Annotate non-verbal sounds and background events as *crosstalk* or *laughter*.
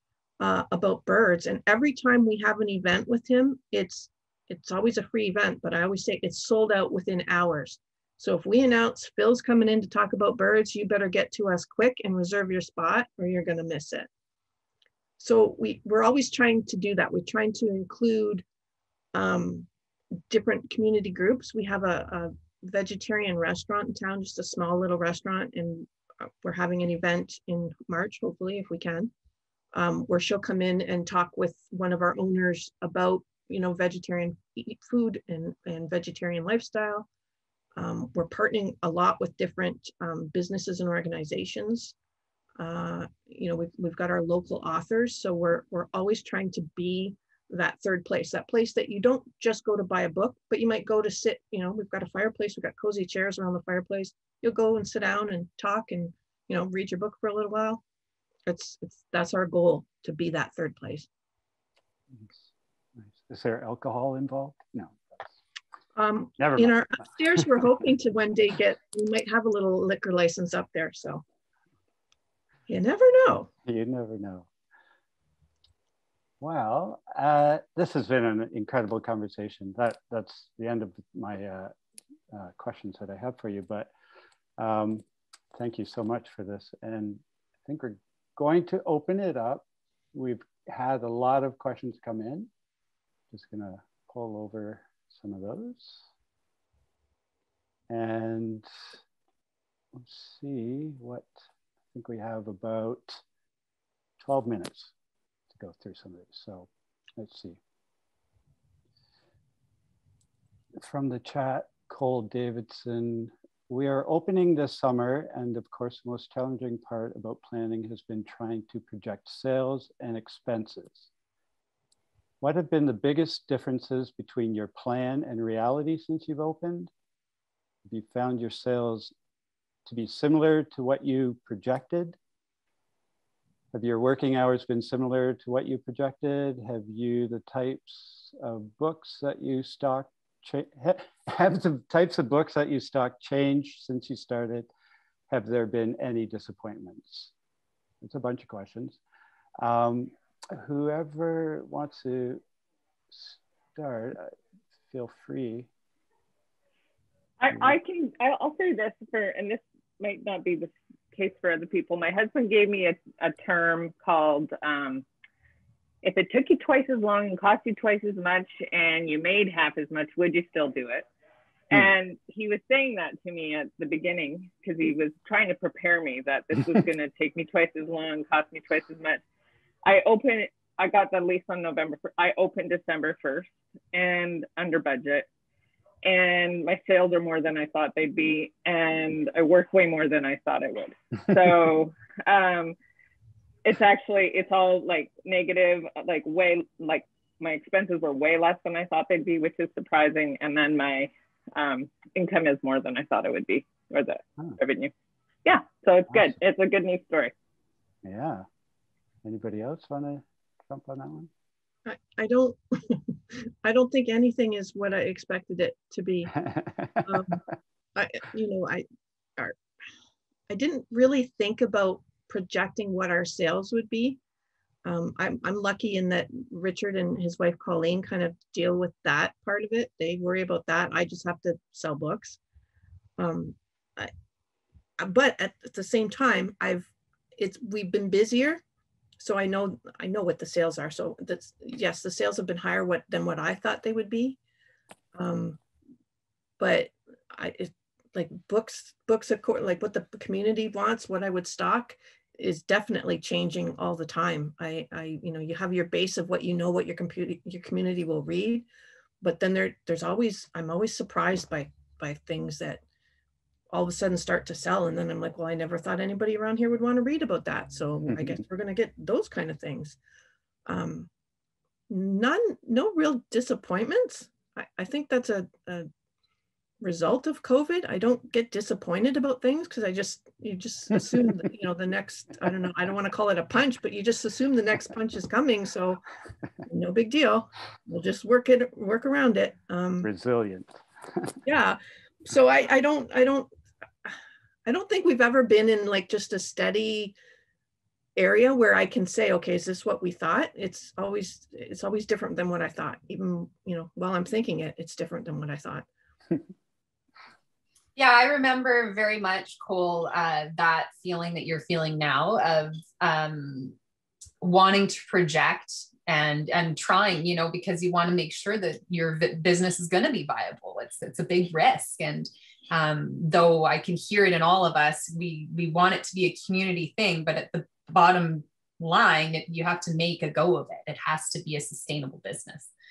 uh, about birds. And every time we have an event with him, it's it's always a free event, but I always say it's sold out within hours. So if we announce Phil's coming in to talk about birds, you better get to us quick and reserve your spot or you're going to miss it. So we, we're always trying to do that. We're trying to include um, different community groups. We have a, a vegetarian restaurant in town, just a small little restaurant, and we're having an event in March, hopefully, if we can, um, where she'll come in and talk with one of our owners about, you know, vegetarian food and, and vegetarian lifestyle. Um, we're partnering a lot with different um, businesses and organizations. Uh, you know, we've, we've got our local authors, so we're, we're always trying to be that third place, that place that you don't just go to buy a book, but you might go to sit, you know, we've got a fireplace, we've got cozy chairs around the fireplace. You'll go and sit down and talk and, you know, read your book for a little while. It's, it's that's our goal to be that third place. Nice. Is there alcohol involved? No. Um, Never in our upstairs, we're hoping to one day get, we might have a little liquor license up there. So you never know. You never know. Well, uh, this has been an incredible conversation. That that's the end of my uh, uh, questions that I have for you. But um, thank you so much for this. And I think we're going to open it up. We've had a lot of questions come in. Just gonna pull over some of those. And let's see what I think we have about 12 minutes to go through some of these. So let's see. From the chat, Cole Davidson, we are opening this summer, and of course, the most challenging part about planning has been trying to project sales and expenses. What have been the biggest differences between your plan and reality since you've opened? Have you found your sales to be similar to what you projected? Have your working hours been similar to what you projected? Have you the types of books that you stock have the types of books that you stock changed since you started? Have there been any disappointments? It's a bunch of questions. Um, whoever wants to start, uh, feel free. I, I can, I'll say this for, and this might not be the case for other people. My husband gave me a, a term called um, if it took you twice as long and cost you twice as much and you made half as much, would you still do it? Hmm. And he was saying that to me at the beginning because he was trying to prepare me that this was *laughs* going to take me twice as long, cost me twice as much. I opened, I got the lease on November. I opened December 1st and under budget and my sales are more than I thought they'd be, and I work way more than I thought I would. *laughs* So um, it's actually it's all like negative, like way like my expenses were way less than I thought they'd be, which is surprising, and then my um, income is more than I thought it would be, or the oh. revenue. Yeah, so it's awesome. good. It's a good news story. Yeah. Anybody else want to jump on that one? I, I don't *laughs* I don't think anything is what I expected it to be. *laughs* um, I you know I I didn't really think about projecting what our sales would be. Um, I'm, I'm lucky in that Richard and his wife Colleen kind of deal with that part of it. They worry about that. I just have to sell books. Um, I, but at at the same time, I've it's we've been busier, so I know I know what the sales are. So that's yes, the sales have been higher what than what I thought they would be. Um, but I it, like books books of course like what the community wants, what I would stock is definitely changing all the time. I I you know you have your base of what you know what your computer your community will read, but then there there's always I'm always surprised by by things that all of a sudden start to sell. And then I'm like, well, I never thought anybody around here would want to read about that. So mm-hmm. I guess mm-hmm. we're going to get those kind of things. Um, none, no real disappointments. I, I think that's a, a result of COVID. I don't get disappointed about things because I just, you just *laughs* assume that, you know, the next, I don't know, I don't want to call it a punch, but you just assume the next punch is coming. So *laughs* no big deal. We'll just work it, work around it. Um, Resilient. *laughs* yeah. So I, I don't, I don't I don't think we've ever been in like just a steady area where I can say, okay, is this what we thought? It's always it's always different than what I thought. Even you know, while I'm thinking it, it's different than what I thought. Yeah, I remember very much, Cole, uh, that feeling that you're feeling now of um, wanting to project and and trying, you know, because you want to make sure that your business is going to be viable. It's it's a big risk and um, though I can hear it in all of us, we we want it to be a community thing, but at the bottom line, you have to make a go of it. It has to be a sustainable business.